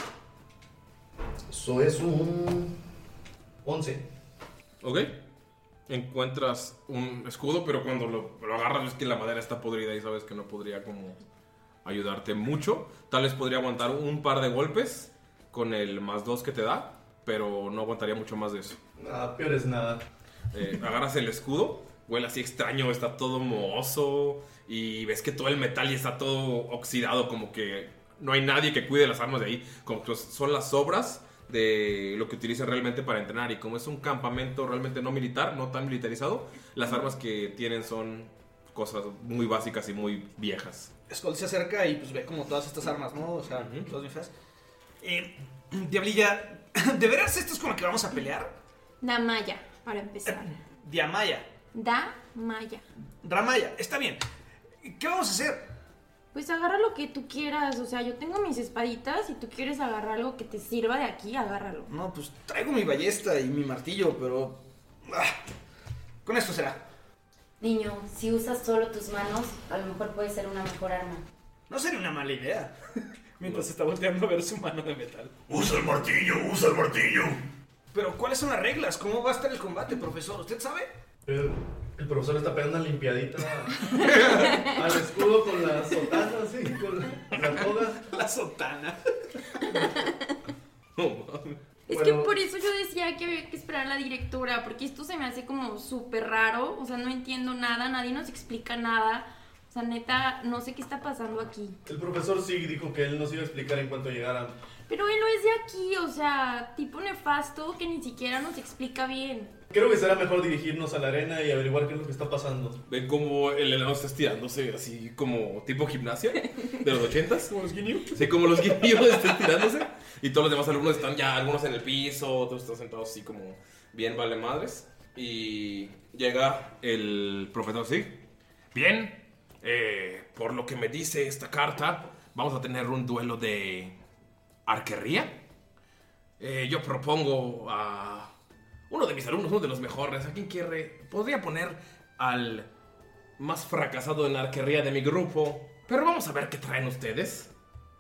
Eso es un 11. Ok. Encuentras un escudo, pero cuando lo, lo agarras ves que la madera está podrida y sabes que no podría como ayudarte mucho. Tal vez podría aguantar un par de golpes con el más dos que te da, pero no aguantaría mucho más de eso. Ah, peor es nada. Eh, agarras el escudo, huele así extraño, está todo mohoso y ves que todo el metal ya está todo oxidado, como que no hay nadie que cuide las armas de ahí, como que son las sobras de lo que utilizan realmente para entrenar y como es un campamento realmente no militar, no tan militarizado, las armas que tienen son cosas muy básicas y muy viejas. Skull se acerca y pues ve como todas estas armas, ¿no? O sea, todas bien feas. Eh, Diablilla, ¿de veras esto es con lo que vamos a pelear? Damaya, para empezar. Diamaya, Damaya. Ramaya, está bien. ¿Qué vamos a hacer? Pues agarra lo que tú quieras. O sea, yo tengo mis espaditas. Si tú quieres agarrar algo que te sirva de aquí, agárralo. No, pues traigo mi ballesta y mi martillo, pero... ah, con esto será. Niño, si usas solo tus manos, a lo mejor puede ser una mejor arma. No sería una mala idea. Mientras está volteando a ver su mano de metal. Usa el martillo, usa el martillo. Pero ¿cuáles son las reglas? ¿Cómo va a estar el combate, profesor? ¿Usted sabe? El, el profesor está pegando una limpiadita al escudo con la sotana, sí, con la, la toga. La sotana. Es que por eso yo decía que había que esperar la directora, porque esto se me hace como súper raro, o sea, no entiendo nada, nadie nos explica nada, o sea, neta, no sé qué está pasando aquí. El profesor sí dijo que él nos iba a explicar en cuanto llegara. Pero él no es de aquí, o sea, tipo nefasto que ni siquiera nos explica bien. Creo que será mejor dirigirnos a la arena y averiguar qué es lo que está pasando. Ven como el helado está estirándose así como tipo gimnasia de los ochentas. Como los guineos. Sí, como los guineos están tirándose. Y todos los demás alumnos están ya, algunos en el piso, otros están sentados así como bien vale madres. Y llega el profesor Sig. Bien, eh, por lo que me dice esta carta, vamos a tener un duelo de arquería. Eh, yo propongo a uno de mis alumnos, uno de los mejores, a quien quiere, podría poner al más fracasado en la arquería de mi grupo. Pero vamos a ver qué traen ustedes.